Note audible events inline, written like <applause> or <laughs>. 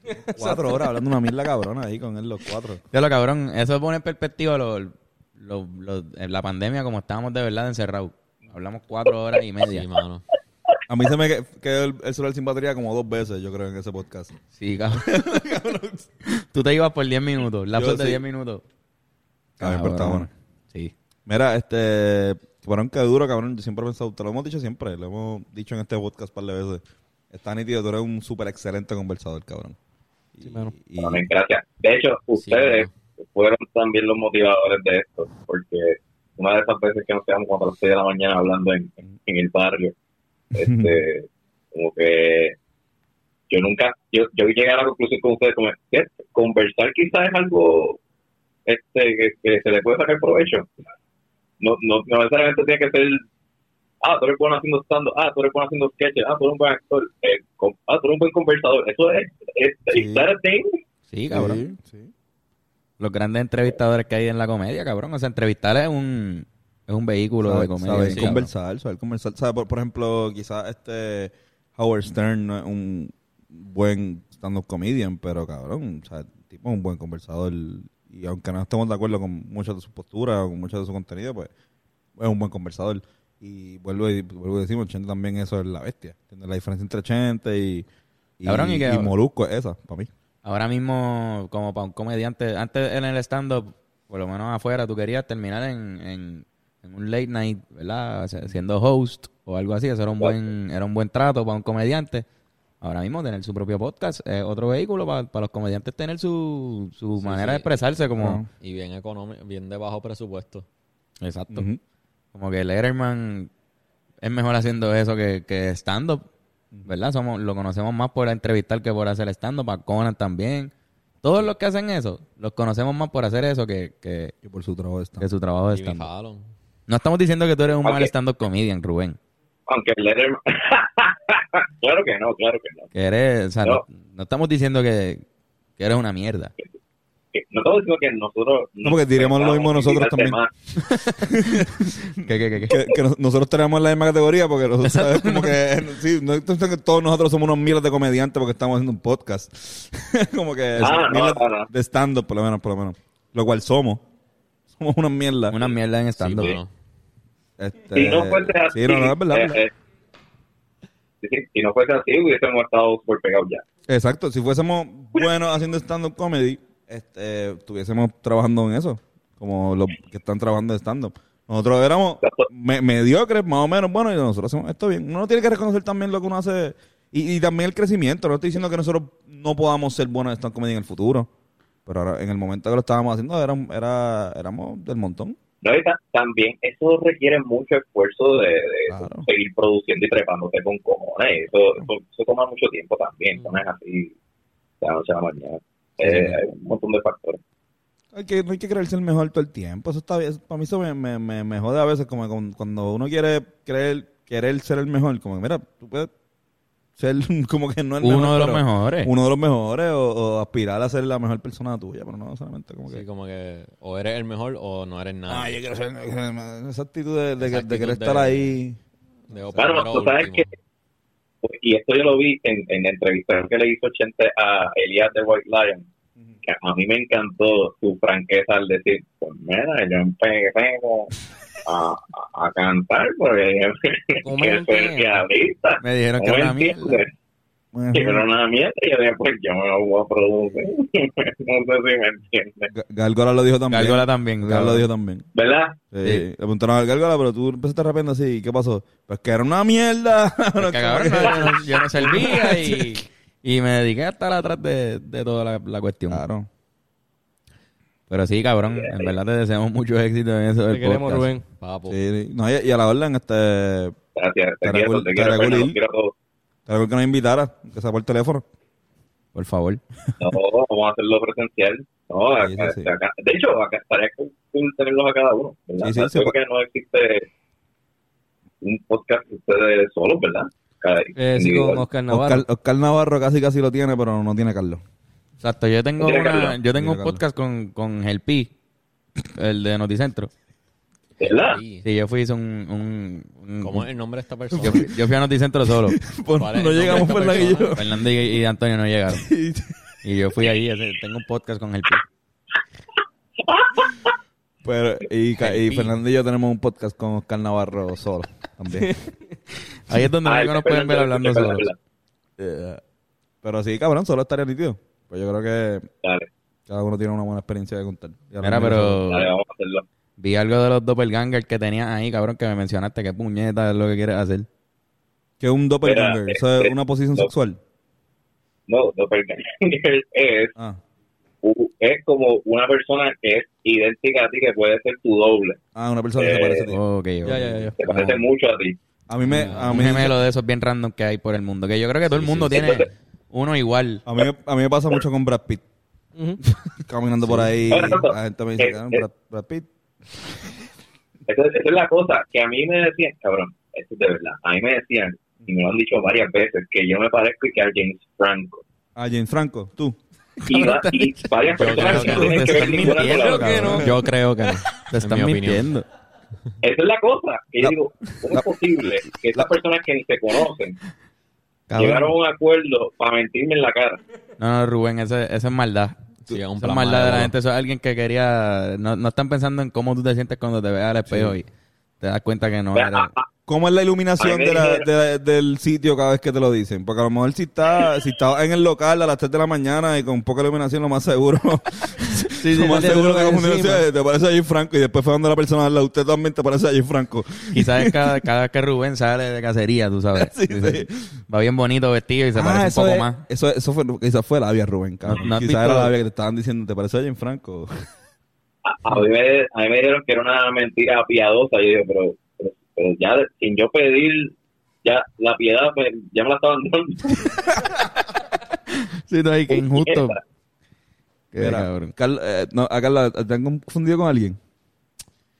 Cuatro horas hablando una mierda cabrona ahí con él los cuatro. Ya lo cabrón, eso pone en perspectiva lo, lo- lo- la pandemia como estábamos de verdad encerrados. Hablamos cuatro horas y media. Sí, mano. A mí se me que- quedó el, el celular sin batería como dos veces, yo creo, en ese podcast. Sí, cabrón. <laughs> Tú te ibas por 10 minutos, lapsos Yo de sí. 10 minutos. A ver, Cabrón. pero está bueno. Sí. Mira, este. Cabrón, qué duro, cabrón. Yo siempre he pensado, te lo hemos dicho siempre, lo hemos dicho en este podcast un par de veces. Está nítido, tú eres un súper excelente conversador, cabrón. Sí, mano. Y- Amén, gracias. De hecho, ustedes fueron también los motivadores de esto, porque una de esas veces que nos quedamos como a las 6 de la mañana hablando en, en el barrio, este, como que yo nunca, yo, yo llegué a la conclusión con ustedes, como que conversar quizás es algo este que, que se le puede sacar provecho. No, no, no necesariamente tiene que ser, ah, tú eres bueno haciendo stand ah, tú eres bueno haciendo sketches, ah, tú eres un buen actor, eh, con- ah, tú eres un buen conversador. Eso es, es Sí. is that a thing? Sí, cabrón. sí. Los grandes entrevistadores que hay en la comedia, cabrón. O sea, entrevistar es un, es un vehículo Saber- de comedia. saber sí, cabrón. conversar, saber conversar. ¿Sabe? Por, por ejemplo, quizás este Howard Stern no es un buen stand-up comedian, pero cabrón, o sea, el tipo es un buen conversador. Y aunque no estemos de acuerdo con muchas de sus posturas o con mucho de su contenido, pues es un buen conversador. Y vuelvo y vuelvo y decimos, Chente también eso es la bestia. ¿Entiendes? La diferencia entre Chente y, y, Cabrón, y que- y Molusco es esa, para mí. Ahora mismo, como para un comediante, antes en el stand-up, por lo menos afuera, tú querías terminar en, en- en un late night, ¿verdad? O sea, siendo host o algo así. Eso era un buen, era un buen trato para un comediante. Ahora mismo, tener su propio podcast es otro vehículo para, para los comediantes tener su, su manera de sí. expresarse. como Y bien económico, bien de bajo presupuesto. Exacto. Ujú. Como que Letterman es mejor haciendo eso que, que stand-up, ¿verdad? Somos, lo conocemos más por entrevistar que por hacer stand-up. A Conan también. Todos los que hacen eso, los conocemos más por hacer eso que, que, Y por su trabajo de stand-up. que su trabajo de Y stand-up. Fallon. No estamos diciendo que tú eres un mal Ok. stand-up comedian, Rubén. Aunque Letterman. <laughs> claro que no, claro que no. Que eres, o sea, no, No. no estamos diciendo que, que eres una mierda. Que- No estamos diciendo que nosotros. No, porque diríamos lo mismo nosotros también. Que, que, que- <laughs> que- que, que nos- nosotros tenemos la misma categoría porque nosotros es como que <laughs> sí, no es cuestión que todos nosotros somos unos miles de comediantes porque estamos haciendo un podcast. <laughs> como que Ah, no, miles no, no. de stand up por lo menos, por lo menos. Lo cual somos. Somos unas mierdas. una mierda en Sí, stand-up. pues. mano. Este, Si no fuese así. sí, no, no, es verdad, eh, verdad. eh, sí, sí, si no fuese así, hubiésemos estado por pegados ya. Exacto, si fuésemos buenos haciendo stand up comedy, este, estuviésemos trabajando en eso, como los que están trabajando de stand up. Nosotros éramos me- mediocres, más o menos, bueno, y nosotros hacemos esto bien. Uno tiene que reconocer también lo que uno hace y, y también el crecimiento. No estoy diciendo que nosotros no podamos ser buenos de stand comedy en el futuro, pero ahora, en el momento que lo estábamos haciendo, era, era, éramos del montón. No, y ta- también eso requiere mucho esfuerzo de, de Claro. seguir produciendo y trepándote con cojones. Eso, eso, eso toma mucho tiempo también. eso No es así Mm. de la noche a la mañana. Eh, hay un montón de factores. Hay que, no hay que creerse el mejor todo el tiempo. Eso está bien. Para mí eso me, me, me, me jode a veces, como con- cuando uno quiere creer, querer ser el mejor. Como que, mira, tú puedes ser <laughs> como que no el Uno mejor, de los pero mejores. Uno de los mejores o, o aspirar a ser la mejor persona tuya, pero no solamente como que... Sí, como que o eres el mejor o no eres nada. "Ah, yo quiero ser- Esa actitud de, de- Esa de querer actitud estar de- ahí. De o Claro, primero tú o sabes último. que, y esto yo lo vi en, en la entrevista que le hizo Chente a Elías de White Lion, que a mí me encantó su franqueza al decir, pues mira, yo empecé a, a, a cantar porque yo <laughs> Como que un soy tiempo. realista. Me dijeron que Como era una el mierda. tiempo eh, Que era una mierda y yo dije, pues yo me lo voy a producir. <laughs> no sé si me entiendes. Ga- Gárgola lo dijo también. Gárgola también, Gárgola cabrón. lo dijo también. ¿Verdad? Sí, Le preguntaron al Gárgola, pero tú empezaste rapeando así. ¿y ¿Qué pasó? Pues que era una mierda. <laughs> Porque, <laughs> cabrón, no, yo, no, yo no servía y, y me dediqué a estar atrás de, de toda la, la cuestión. Claro. Pero sí, cabrón, en verdad te deseamos mucho éxito en eso. Te del queremos, podcast. Rubén. Papo. Sí, no, y, y a la orden, este. Gracias, te Caracol- quiero, te quiero, Caracolín. Fernando, te quiero a todos. Te recuerdo que nos invitara, que sea por teléfono. Por favor. No, vamos a hacerlo presencial. No, Sí, acá, sí, sí. acá- de hecho, acá estaría cool- cool tenerlos a cada uno. ¿verdad? Sí, sí, sí, Creo pa- que no existe un podcast de ustedes solos, ¿verdad? Cada- Eh, sí, individual. con Oscar Navarro. Oscar, Oscar Navarro casi casi lo tiene, pero no tiene Carlos. Exacto, yo tengo, Mira, una- Carlos. yo tengo Mira, un podcast con, con el Pi, el de Noticentro. ¿Verdad? Sí, yo fui hice un... un, un- ¿Cómo es el nombre de esta persona? yo, fui, yo fui a Noticentro solo. ¿Cuál es el nombre de esta persona? Fernando y, y Antonio no llegaron. Y yo fui ahí, ese- tengo un podcast con el Pi. Pero, y, Ca- y Fernando y yo tenemos un podcast con Oscar Navarro solo también. Ahí es donde Ah, luego nos pueden ver Fernando, hablando escucha, solos. ¿verdad? <laughs> Eh, pero sí, cabrón, solo estaría nítido. Pues yo creo que Dale, cada uno tiene una buena experiencia de contar. Y a la Mira, mía, pero dale, vamos a hacerlo. vi algo de los doppelgangers que tenías ahí, cabrón, que me mencionaste. Qué puñeta es lo que quieres hacer. Que es un doppelganger, Mira, eso eh, es eh, una posición no. sexual. No, Doppelganger <laughs> es, Ah, u- es como una persona que es idéntica a ti, que puede ser tu doble. ah una persona que se Eh, parece a ti. Ok, ok. Ya, ya, ya. Te parece Como mucho a ti. A mí me, a Oh, Un mí, gemelo de esos bien random que hay por el mundo. Que yo creo que todo el mundo tiene uno igual. a mí, me- a mí me pasa mucho con Brad Pitt. Caminando por ahí, Ahora, Toto, la gente me dice, eh, "Ah, eh, Brad, Brad Pitt. Esa, esa es la cosa que a mí me decían, cabrón, esto es de verdad. A mí me decían, y me lo han dicho varias veces, que yo me parezco y que a James <laughs> Franco. Ah, James Franco, tú. Y, va- y varias Yo creo personas que que no no. Te tienen que ver están ninguna con la mintiendo, otra. cabrón. Yo creo que no. Te están mi opinión. mintiendo. Esa es la cosa. que La- yo digo, ¿cómo la- es posible que estas personas que ni se conocen llegaron a Cabrón. un acuerdo para mentirme en la cara? No, no, Rubén, eso, eso es maldad. Sí, es un Eso es plan maldad de la malévolo. gente. Eso es alguien que quería... No, no están pensando en cómo tú te sientes cuando te ves al espejo y te das cuenta <laughs> que no Ve, eres... a- a- ¿Cómo es la iluminación A mí me de la- dijeron- de la- del sitio cada vez que te lo dicen? Porque a lo mejor si está, si está en el local a las 3 de la mañana y con poca iluminación, lo más seguro. <laughs> lo más te seguro lo que como uno encima. dice, te parece a Jim Franco y después fue donde la persona habla, usted también te parece a Jim Franco. Quizás es cada, cada vez que Rubén sale de cacería, tú sabes. Sí, Dice, sí. Va bien bonito vestido y se Ah, parece un eso poco es- más. Eso, eso fue, quizás fue labia, Rubén, cabrón. No, no has quizás era visto- labia que te estaban diciendo, te parece a Jim Franco. a, a mí me, a mí me dijeron que era una mentira piadosa. Yo digo, pero, pero, pero ya de- sin yo pedir, ya la piedad me- ya me la estaban dando. Sí, tú ahí, qué injusto. Esa. Qué Mira, cabrón. Carla, eh, no, a Carla, ¿te han confundido con alguien?